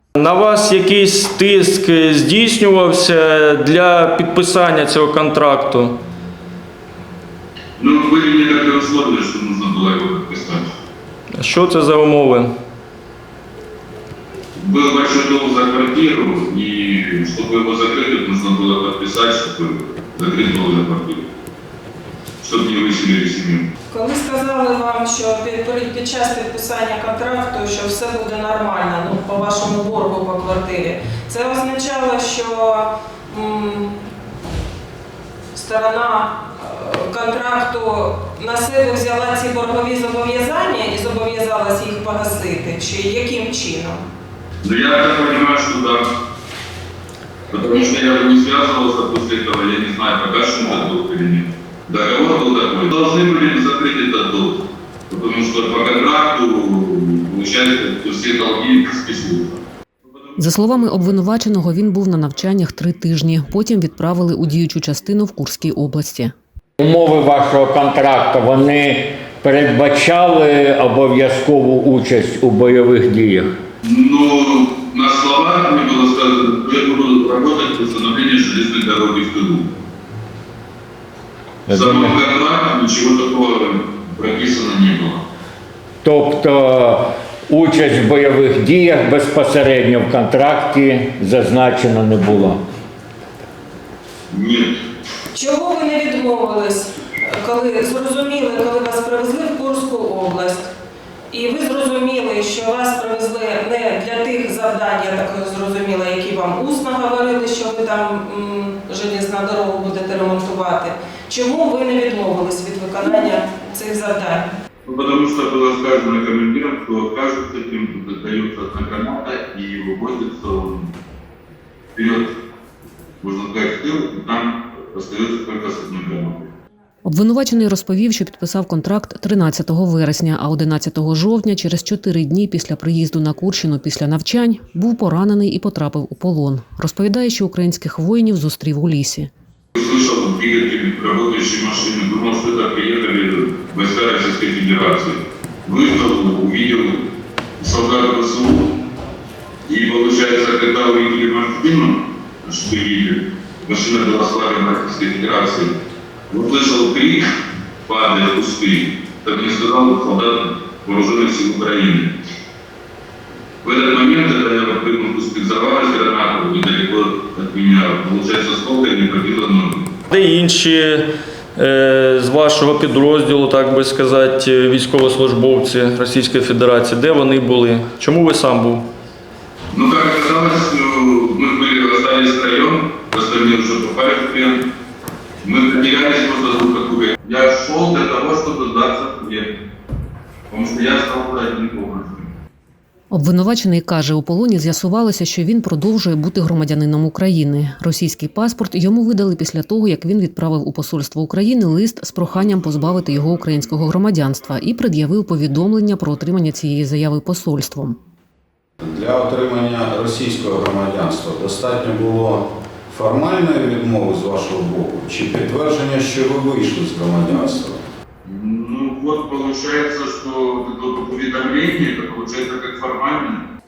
На вас якийсь тиск здійснювався для підписання цього контракту? Ну, ви мені так розслабилися, не було його підписати. Що це за умови? Був большой дом за квартиру, і щоб його закрити, нужно було підписати, щоб закрити долг за квартиру. Щоб не виселили сім'ю. Коли сказали вам, що під, під час підписання контракту, що все буде нормально, ну, по вашому боргу по квартирі, це означало, що м, сторона контракту на себе взяла ці боргові зобов'язання і зобов'язалася їх погасити? Чи яким чином? Ну, я так розумію, що так. Потому что я не связывался после этого, я не знаю, погашен этот долг или нет. Договор был такой. Должны были закрыть этот долг. Потому что по контракту, получается, все долги списываются. За словами обвинуваченого, він був на навчаннях три тижні. Потім відправили у діючу частину в Курській області. Умови вашого контракту вони передбачали обов'язкову участь у бойових діях? Ну, на словах мені було сказано, я буду працювати в встановленні железної дороги в тилу. В самому нічого такого прописано не було. Тобто участь в бойових діях безпосередньо в контракті зазначено не було? Ні коли зрозуміли, коли вас привезли в Курську область, і ви зрозуміли, що вас привезли не для тих завдань, я так зрозуміла, які вам усно говорили, що ви там желізну дорогу будете ремонтувати. Чому ви не відмовились від виконання цих завдань? Ну, потому що було сказано командирам, что окажется, тем дается одна граната і выводится он вперед, можно сказать, в тыл, там остается только з одной гранатой. Обвинувачений розповів, що підписав контракт 13 вересня, а 11 жовтня, через чотири дні після приїзду на Курщину після навчань, був поранений і потрапив у полон. Розповідає, що українських воїнів зустрів у лісі. Слышав двигатель роботи машини, думал, что это приехали войска Российской Федерации. Вышел, увидел солдат ВСУ. И получается, когда увидели машину, что видели, машина була славлена Российской федерації. Услышал крик, падая в кусты, как не сказал солдат вооруженных сил В этот момент, когда я прыгнул в кусты, взорвалась граната недалеко от меня. Получается, сколько не пробило ногу. Де інші е, з вашого підрозділу, так би сказати, військовослужбовці Російської Федерації, де вони були? Чому ви сам був? Ну, як казалось, ми були, в в район, остальные вже попали в плен. Потерялись просто друг от. Я шел для того, чтобы сдаться в плен. Потому что я остался один полностью. Обвинувачений каже, у полоні з'ясувалося, що він продовжує бути громадянином України. Російський паспорт йому видали після того, як він відправив у посольство України лист з проханням позбавити його українського громадянства і пред'явив повідомлення про отримання цієї заяви посольством. Для отримання російського громадянства достатньо було формальної відмови з вашого боку чи підтвердження, що ви вийшли з громадянства? Ну, вот получается, что вот это вот уведомление, это формально.